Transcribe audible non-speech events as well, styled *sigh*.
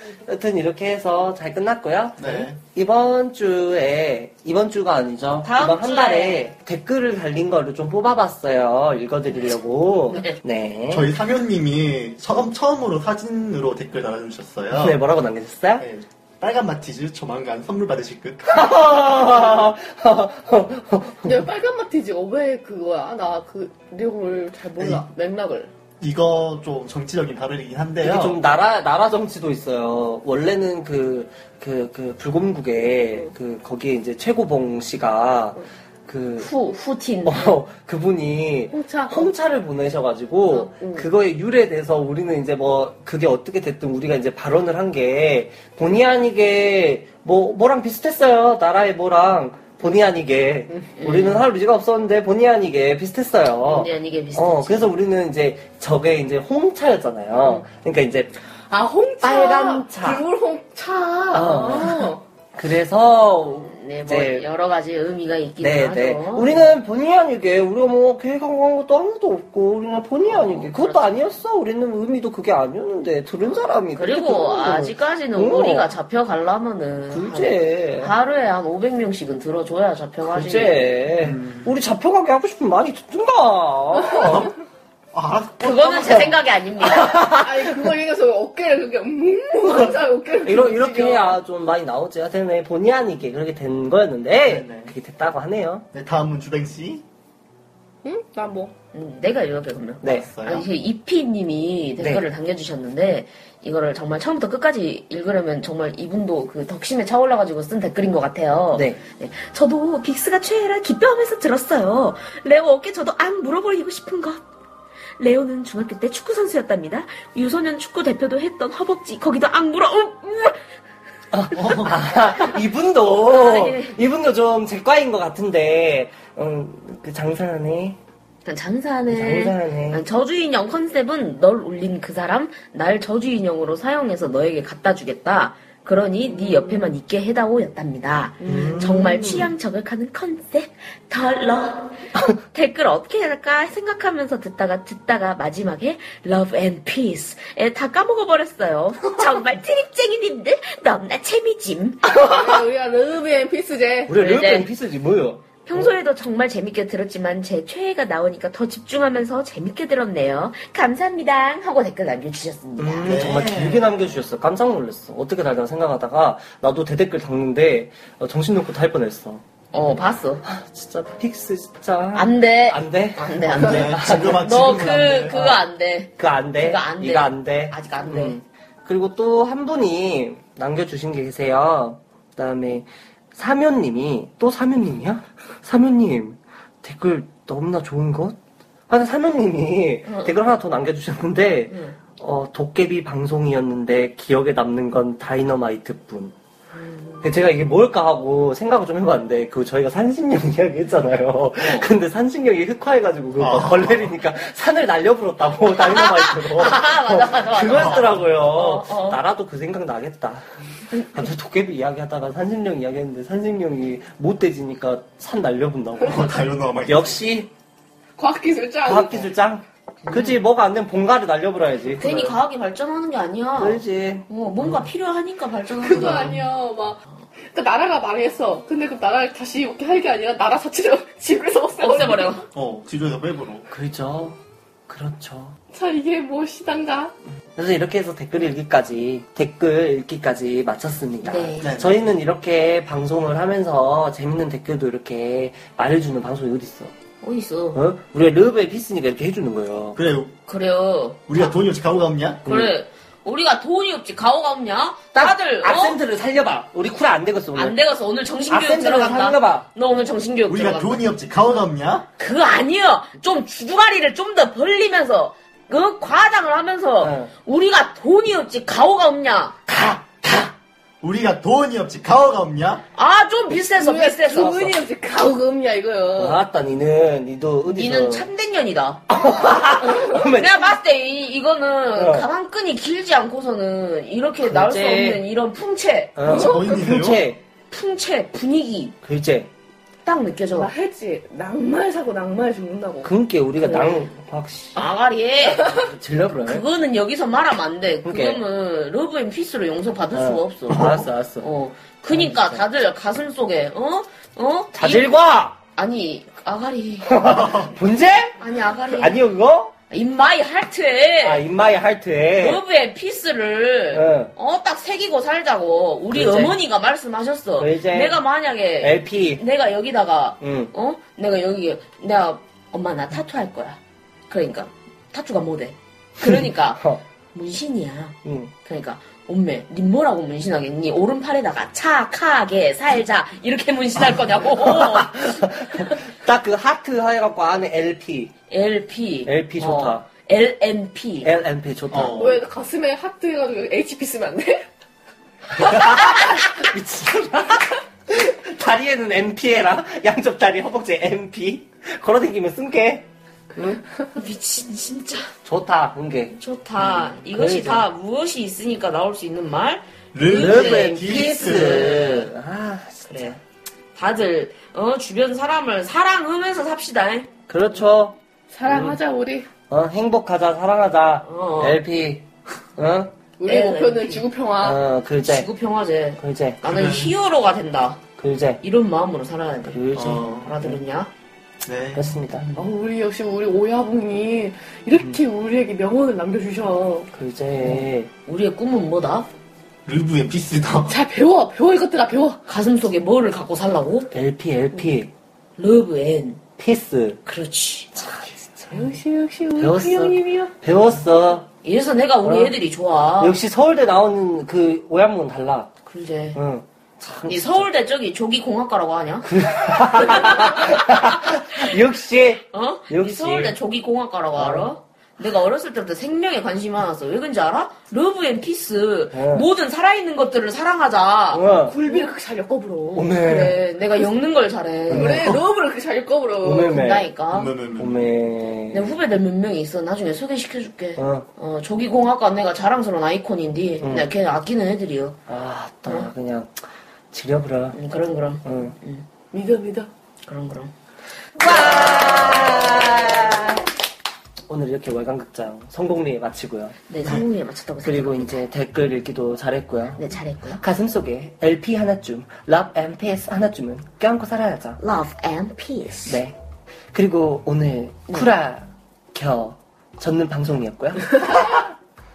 여튼 이렇게 해서 잘 끝났고요. 네. 이번 주에 이번 주가 아니죠. 다음 이번 한 주에. 달에 댓글을 달린 거를 좀 뽑아봤어요. 읽어드리려고. 네. 네. 저희 상현님이 처음, 처음으로 사진으로 댓글 달아주셨어요. 네, 뭐라고 남겨주셨어요? 네, 빨간 마티즈 조만간 선물 받으실 듯. 근데 빨간 마티지, 어, 왜 그거야? 나 그 내용을 잘 몰라. 맥락을. 이거 좀 정치적인 발언이긴 한데요. *laughs* 이게 좀 나라 나라 정치도 있어요. 원래는 그 그 그 불곰국에 그 거기에 이제 최고봉 씨가 그 후, 후틴. 어, *laughs* 그분이 홍차. 를 보내셔가지고 어, 음. 그거에 유래돼서 우리는 이제 뭐 그게 어떻게 됐든 우리가 이제 발언을 한 게 본의 아니게 뭐 뭐랑 비슷했어요 나라의 뭐랑 본의 아니게 우리는 할 의지가 없었는데 본의 아니게 비슷했어요. 네, 아니, 아니, 이게 비슷해. 어 그래서 우리는 이제 저게 이제 홍차였잖아요. 그러니까 이제 아 홍차. 빨간 차. 불 홍차. 어. 그래서 네, 뭐, 이제 여러 가지 의미가 있긴 네, 하죠. 네. 우리는 본의 아니게, 우리가 뭐 계획한 거 한 것도 아무것도 없고, 우리는 본의 아니게. 그것도 그렇죠. 아니었어. 우리는 의미도 그게 아니었는데, 들은 사람이. 그렇게 그리고 들은 아직까지는 어. 우리가 잡혀가려면은. 거고. 굴제. 한- 하루에 한 500명씩은 들어줘야 잡혀가지. 굴제. 우리 잡혀가게 하고 싶으면 많이 듣든가. 아, 그거는 *laughs* 제 생각이 아닙니다. 아니 그걸 얘기해서 어깨를 그게 뭉 혼자 어깨를. 이러, 이렇게 이렇게 해야 좀 많이 나오지. 하여튼 본의 아니게 그렇게 된 거였는데, 네네. 그게 됐다고 하네요. 네, 다음은 주뱅씨. 응? 나 뭐? 음, 내가 이렇게 그러면. 네. 왔어요. 아니, 그 이피님이 댓글을 당겨주셨는데, 이거를 정말 처음부터 끝까지 읽으려면 정말 이분도 그 덕심에 차올라가지고 쓴 댓글인 것 같아요. 네. 네. 저도 빅스가 최애라 기뻐하면서 들었어요. 레오 어깨 저도 안 물어버리고 싶은 것. 레오는 중학교 때 축구 선수였답니다. 유소년 축구 대표도 했던 허벅지 거기도 안 물어. 음, 음. 아, 이분도, 네. 이분도 좀 제과인 것 같은데, 음, 그 장사하네. 난 그러니까 장사하네. 장사하네. 난 저주인형 컨셉은 널 울린 그 사람 날 저주인형으로 사용해서 너에게 갖다 주겠다. 그러니 네 옆에만 있게 해다오였답니다. 정말 취향 저격하는 컨셉 덜러 댓글 어떻게 해야 할까 생각하면서 듣다가 듣다가 마지막에 Love and Peace에 다 까먹어버렸어요. 정말 트립쟁이님들 너무나 재미짐. 아, 우리가 르비 앤 피스제. 우리 이제- 르벤 피스지, 뭐예요? 평소에도 정말 재밌게 들었지만 제 최애가 나오니까 더 집중하면서 재밌게 들었네요. 감사합니다. 하고 댓글 남겨주셨습니다. 음, 네. 정말 길게 남겨주셨어. 깜짝 놀랐어. 어떻게 달라 생각하다가 나도 대댓글 닦는데 어, 정신 놓고 달 뻔했어. 아, 어, 봤어. 진짜 픽스 진짜 안 돼. 안 돼? 안 돼, 안 돼. 아, 예. 네, 지금 막 너 지금 그, 그거 안 돼. 그거 안 돼? 이거 안 돼. 이거 안 돼? 음. 아직 안 돼. 그리고 또 한 분이 남겨주신 게 계세요. 그 다음에 사면님이 또 사면님이야? 사면님 댓글 너무나 좋은 것? 하여튼 사면님이 댓글 하나 더 남겨주셨는데 응. 어, 도깨비 방송이었는데 기억에 남는 건 다이너마이트뿐. 음. 근데 제가 이게 뭘까 하고 생각을 좀 해봤는데 그 저희가 산신령 *laughs* 이야기했잖아요. 근데 산신령이 흑화해가지고 그 어. 걸레리니까 산을 날려부렸다고 다이너마이트로. 아, 그거였더라고요. 어. 나라도 그 생각 나겠다. 갑자기 도깨비 이야기하다가 산신령 이야기했는데 산신령이 못 돼지니까 산 날려본다고. *laughs* 어, 다이노마 역시 그 과학기술자. 과학기술장. 그지 뭐가 안 되면 본가를 날려버려야지. 괜히 과학이 발전하는 게 아니야. 그지. 어, 뭔가 필요하니까 발전하는 그거 거야. 아니야. 막. 그러니까 나라가 망했어. 근데 그 나라를 다시 이렇게 할 게 아니라 나라 자체를 *laughs* 지구에서 없애버려. *laughs* 없애버려. 어, 지도에서 빼보로. 그죠. 그렇죠. 자 이게 뭐 무엇이단가? 그래서 이렇게 해서 댓글 읽기까지, 댓글 읽기까지 마쳤습니다. 네. 네. 저희는 이렇게 방송을 하면서 재밌는 댓글도 이렇게 말해주는 방송이 어딨어. 어딨어. 어? 우리가 르브의 피스니까 이렇게 해주는 거예요. 그래, 그래요. 우리가 돈이 없이 가고 없냐? 그래. 음. 우리가 돈이 없지. 가오가 없냐? 다들, 어? 악센트를 살려봐. 우리 쿨라 안 되겠어, 오늘. 안 돼가서 오늘 정신교육 악센트를 들어간다. 살려봐. 너 오늘 정신교육 우리가 들어간다. 돈이 없지 가오가 없냐? 그거 아니요. 좀 주둥아리를 좀 더 벌리면서 그 과장을 하면서 네. 우리가 돈이 없지 가오가 없냐. 가! 가! 우리가 돈이 없지 가오가 없냐? 아 좀 비슷했어 비슷했어. 주문이 없지 가오금이야 이거요. 아따, 니는, 니도 어디서. 어. 니는 참된 년이다. *laughs* 어메, 내가 봤을 때 이, 이거는 어. 가방끈이 길지 않고서는 이렇게 나올 수 그렇지. 없는 이런 풍채, 어, 진짜 어인이세요? 풍채, 풍채 분위기 글재. 딱 나 느껴져. 했지. 낭말 사고 낭말 죽는다고. 금께 우리가 낭, 박씨. 아가리 질러버려. 어. 그거는 여기서 말하면 안 돼. 네. 그러니까. 그거는 러브 앤 피스로 용서받을 수가 없어. 알았어, 아, 알았어. 어. 그니까 다들 가슴 속에 어? 어? 이- 자질과! 아니 *laughs* 아가리 분재? 아니 아가리 아니요, 그거? In my heart에 아, 인마의 할트에. 러브의 피스를 네. 어 딱 새기고 살자고 우리 그러지. 어머니가 말씀하셨어 그러지. 음. 내가 만약에 LP. 내가 여기다가 응. 어? 내가 여기 내가 엄마 나 타투 할 거야 그러니까 타투가 뭐래 그러니까 *laughs* 어, 음. 문신이야. 응. 그러니까 엄매 님 뭐라고 문신하겠니? 오른팔에다가 착하게 살자 이렇게 아. 문신할 *laughs* 거냐고. *laughs* 딱 그 하트 해갖고 안에 LP, LP. LP 좋다. 어, LNP. LNP 좋다. 어. 왜 가슴에 하트 해가지고 HP 쓰면 안 돼? 미친놈아. *laughs* 다리에는 MP 해라. 양쪽 다리 허벅지에 MP. 걸어다니면 쓴게. 응? 그 미친 진짜 좋다, 은게. 좋다. 이것이 음. 그래야죠. 다 무엇이 있으니까 나올 수 있는 말. 아, 진짜. 그래. 다들 어 주변 사람을 사랑하면서 삽시다. 잉? 그렇죠. 사랑하자 우리. 어, 행복하자, 사랑하자. 어. LP. 응? 우리의 LNP. 목표는 지구 평화. 어, 글제. 지구 평화제. 글제. 나는 히어로가 된다. 글제. 이런 마음으로 살아야 돼. 글제. 어, 알아들었냐? 네. 그렇습니다. 어, 우리 역시 우리 오야봉이 이렇게 우리에게 명언을 남겨주셔. 글제. 우리의 꿈은 뭐다? 루브 앤 어? 피스다. 자 배워 배워 이것들아 배워. 가슴 속에 뭐를 갖고 살라고? LP, LP. 러브 앤 피스. 그렇지. 역시 역시 우리 배웠어. 부형님이야. 배웠어. 이래서 내가 우리 어. 애들이 좋아. 역시 서울대 나오는 그 오양문 달라. 그래. 응. 참. 이 서울대 저기 조기공학과라고 하냐? 역시. 어? 이 역시. 어. 서울대 조기공학과라고 알아? 내가 어렸을 때부터 생명에 관심이 많았어. 왜 그런지 알아? 러브 앤 피스. 어. 모든 살아있는 것들을 사랑하자. 응. 굴비를 그렇게 잘 엮어버려. 어. 오메. 그래. 내가 엮는 걸 어. 잘해. 그래 러브를 그렇게 잘 엮어버려. 오메메. 된다니까. 네, 오메메메. 내 오메. 후배들 몇 명이 있어. 나중에 소개시켜줄게. 어. 어, 조기공학과 내가 자랑스러운 아이콘인데, 내가 걔 아끼는 애들이요. 아, 딱 그냥 지려버려. 음, 그럼, 그럼. 응. 믿어 믿어. 그럼, 그럼. 오늘 이렇게 월간극장 성공리에 마치고요. 네, 성공에 맞췄다고 생각. 그리고 이제 댓글 읽기도 잘했고요. 네, 잘했고요. 가슴 속에 LP 하나쯤, 럽 MPS 하나쯤은 껴안고 살아야죠. Love and peace. 네. 그리고 오늘 네. 쿠라 겨 젖는 *laughs* 방송이었고요.